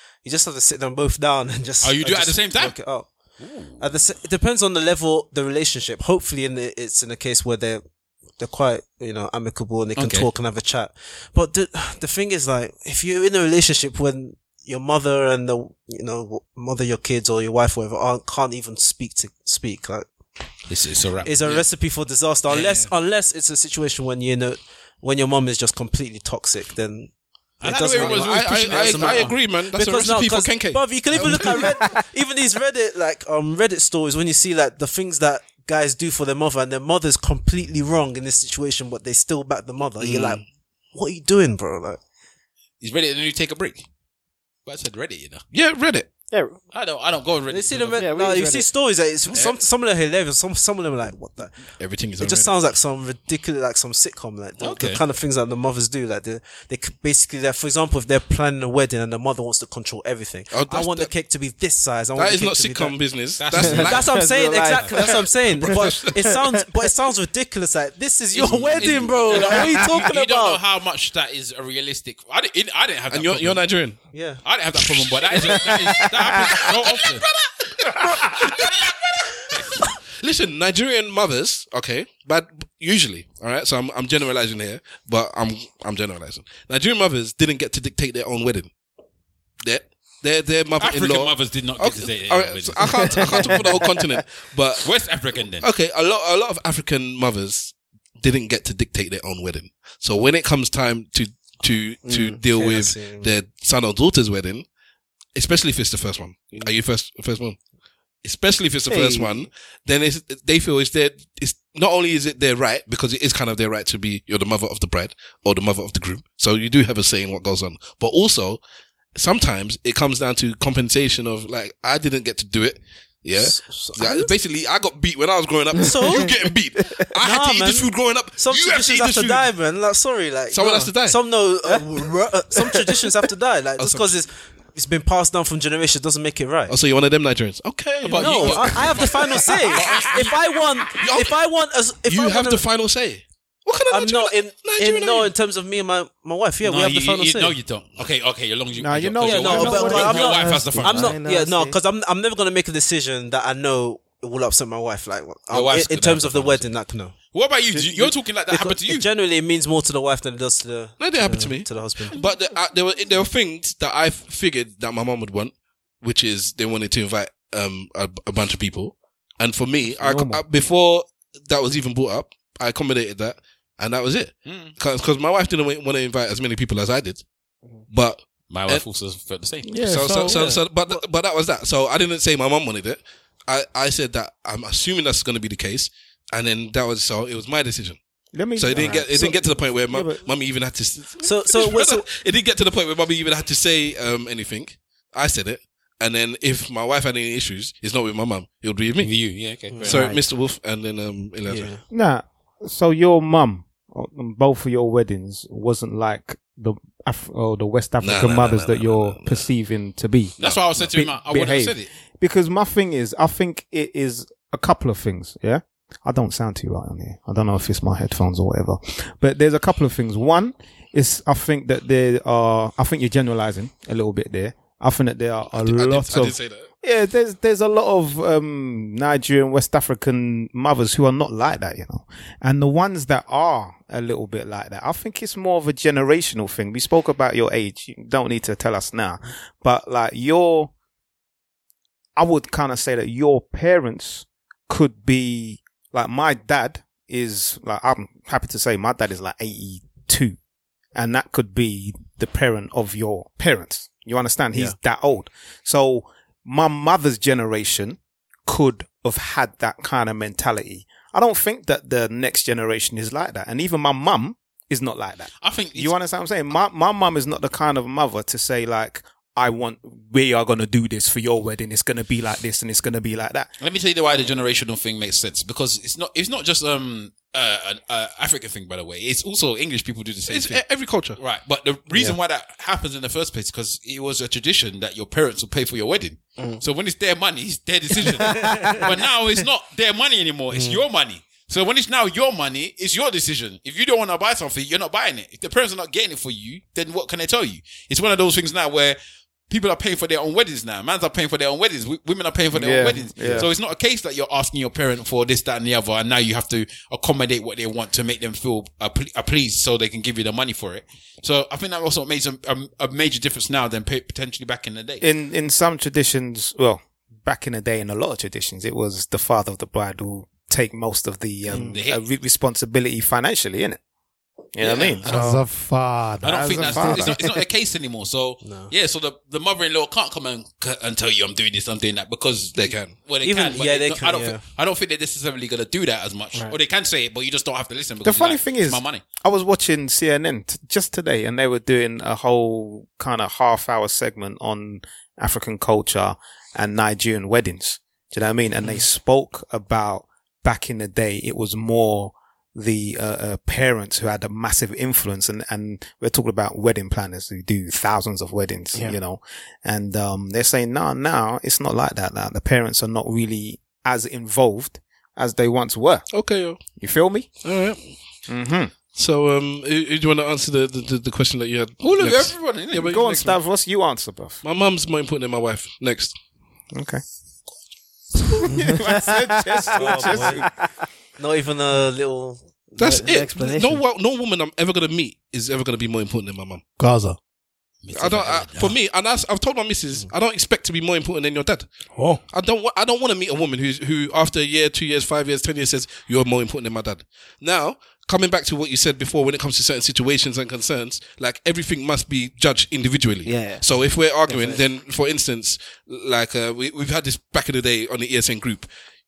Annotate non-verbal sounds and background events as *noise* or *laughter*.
You just have to sit them both down and just. Oh, you do and it at the just same time? work it out. At the, se- it depends on the level, the relationship. Hopefully, in the, it's in a case where they're they're quite you know amicable and they can Okay. talk and have a chat. But the the thing is, like, if you're in a relationship when your mother and the you know mother of your kids or your wife, whatever, aren't, can't even speak to speak, like, It's, it's a wrap. is a recipe for disaster. Unless unless it's a situation when you know when your mom is just completely toxic, then. I It like the doesn't way it was- matter. was pushing it I, doesn't I, I matter. agree, man. That's a now- recipe for 'cause, Kenke. bruv, you can even look at *laughs* Red, even these Reddit like um Reddit stories when you see like the things that guys do for their mother and their mother's completely wrong in this situation, but they still back the mother. You're Mm. like, what are you doing, bro? Like, He's ready and then you take a break. But I said ready, you know. yeah, read it. yeah, I don't I don't go ready. they see them. we no, use you see Reddit. stories that it's, some some of them are hilarious. Some some of them are like, what the. Everything is. It just sounds like some ridiculous, like some sitcom, like the, Okay. the kind of things that the mothers do. Like they, they c- basically, like, for example, if they're planning a wedding and the mother wants to control everything, Oh, I that's want the, the- cake to be this size. I That want the is cake not to be that- sitcom business. That's, That's what I'm saying. real life. Exactly. That's what I'm *laughs* saying. But it sounds, but it sounds ridiculous. Like this is your wedding, bro. Like, what are you talking You don't know *laughs* about? how much that is a realistic. I didn't, I didn't have that. and you're, problem. you're Nigerian. Yeah. I didn't have that problem, but that, is, that, is, *laughs* that happens so often. Listen, Nigerian mothers, okay, but usually, all right. So I'm, I'm generalizing here, but I'm I'm generalizing. Nigerian mothers didn't get to dictate their own wedding. Their their their mother-in-law African mothers did not get to dictate their all own right, so I wedding. can't I can't talk for *laughs* the whole continent, but West African then. Okay, a lot a lot of African mothers didn't get to dictate their own wedding. So when it comes time to to to Mm, deal yeah, I see what you mean. with their son or daughter's wedding, especially if it's the first one. Are you first first one? Especially if it's the first Mm. Hey. one, then it's, they feel it's their it's not only is it their right because it is kind of their right to be you're the mother of the bride or the mother of the groom, so you do have a say in what goes on. But also, sometimes it comes down to compensation of like I didn't get to do it. Yeah, Like, basically I got beat when I was growing up. So? *laughs* you getting beat. I had Nah, to eat this man. food growing up. Some you have to traditions eat have this to food. die, man. Like, sorry, like Someone nah. has to die. Some know. *laughs* Uh, r- uh, some traditions have to die. Like just because it's it's been passed down from generation doesn't make it right. Oh, so you're one of them Nigerians? Okay, no, I, I have the *laughs* final say. if I want, if I want, as if you I have wanna- the final say. I'm not in, in no in terms of me and my, my wife. Yeah, no, we have you, the final you, say. No, you don't. Okay, okay, as long as you. Nah, you know, don't, 'cause yeah, your no, wife- but, but I'm your not. wife has the final I'm say. not. Yeah, no, because I'm I'm never gonna make a decision that I know it will upset my wife. Like um, in, wife's in gonna terms of the wedding, like no. What about you? You're talking like that happened to you. It generally, it means more to the wife than it does to the. No, it didn't happen to the- me. To *laughs* the husband. *laughs* But the, uh, there were there were things that I figured that my mum would want, which is they wanted to invite um a, a bunch of people, and for me, I, Normal. I- before that was even brought up, I accommodated that, and that was it. Mm. Because my wife didn't want to invite as many people as I did, but My wife also felt the same. Mm-hmm. yeah, so, so, so, so- but but that was that. So I didn't say my mum wanted it. I, I said that I'm assuming that's going to be the case, and then that was so it was my decision. Let me- so it didn't Alright. get it So- didn't get to the point where mum, Yeah, but- mummy even had to. s- So *laughs* so wait, so it didn't get to the point where mummy even had to say um, anything. I said it, and then if my wife had any issues, it's not with my mum; it would be with me. you, yeah, okay. fair So enough. Mr. Wolf, and then um, Elijah. Nah. So your mum, on both of your weddings, wasn't like the Af- or the West African nah, mothers that you're perceiving to be. That's why I said to him, I I wouldn't have behave. said it. Because my thing is, I think it is a couple of things. Yeah. I don't sound too right on here. I don't know if it's my headphones or whatever, but there's a couple of things. One is I think that there are, I think you're generalizing a little bit there. I think that there are a lot I of, did say that. yeah, there's there's a lot of um, Nigerian West African mothers who are not like that, you know, and the ones that are a little bit like that, I think it's more of a generational thing. We spoke about your age; you don't need to tell us now, but like your, I would kind of say that your parents could be like my dad is like I'm happy to say my dad is like 82, and that could be the parent of your parents. You understand? He's Yeah. that old. So my mother's generation could have had that kind of mentality. I don't think that the next generation is like that. And even my mum is not like that. I think you understand what I'm saying? My my mum is not the kind of mother to say like, I want we are gonna do this for your wedding. It's gonna be like this and it's gonna be like that. Let me tell you why the generational thing makes sense because it's not it's not just um uh, an uh, African thing by the way it's also English people do the same It's thing e- every culture right but the reason why that happens in the first place because it was a tradition that your parents would pay for your wedding Mm. so when it's their money it's their *laughs* decision but now it's not their money anymore Mm. it's your money so when it's now your money it's your decision if you don't want to buy something you're not buying it if the parents are not getting it for you then what can they tell you it's one of those things now where People are paying for their own weddings now. Mans are paying for their own weddings. W- women are paying for their Yeah, own weddings. yeah. So it's not a case that you're asking your parent for this, that, and the other, and now you have to accommodate what they want to make them feel uh, ple- uh, pleased, so they can give you the money for it. So I think that also makes a, a, a major difference now than p- potentially back in the day. In in some traditions, well, back in the day, in a lot of traditions, it was the father of the bride who take most of the, um, Mm, the hit. uh, re- responsibility financially, innit? You know what I mean? As a father. I don't think as that's a it's father. not, it's not the case anymore. *laughs* So yeah, so the, the mother-in-law can't come and c- and tell you I'm doing this, I'm doing that because they can. Well, they Even- can. but yeah, they don't- can, I don't. yeah. Think, I don't think they're necessarily going to do that as much, or they can say it, but you just don't have to listen. The Because funny like, thing it's is, my money. I was watching CNN t- just today, and they were doing a whole kind of half-hour segment on African culture and Nigerian weddings. Do you know what I mean? And they spoke about back in the day, it was more the uh, uh, parents who had a massive influence, and and we're talking about wedding planners who do thousands of weddings, Yeah. you know, and um, they're saying, no, now it's not like that. Now the parents are not really as involved as they once were. Okay, yo. You feel me? all right. Mm-hmm. So, um, who, who do you want to answer the, the, the, the question that you had? All of next? everyone, innit? Yeah, but Go on, next Stavros. You answer, bruv. one. My mum's more important than my wife. Next. Okay. Oh, Not even a little. That's an it. explanation. No, wo- no woman I'm ever gonna meet is ever gonna be more important than my mum. Gaza. I don't. I, for me, and I, have told my missus, I don't expect to be more important than your dad. Oh. I don't. wa- I don't want to meet a woman who's who after a year, two years, five years, ten years says you're more important than my dad. Now, coming back to what you said before, when it comes to certain situations and concerns, like everything must be judged individually. Yeah. So if we're arguing, then for instance, like uh, we, we've had this back in the day on the ESN group.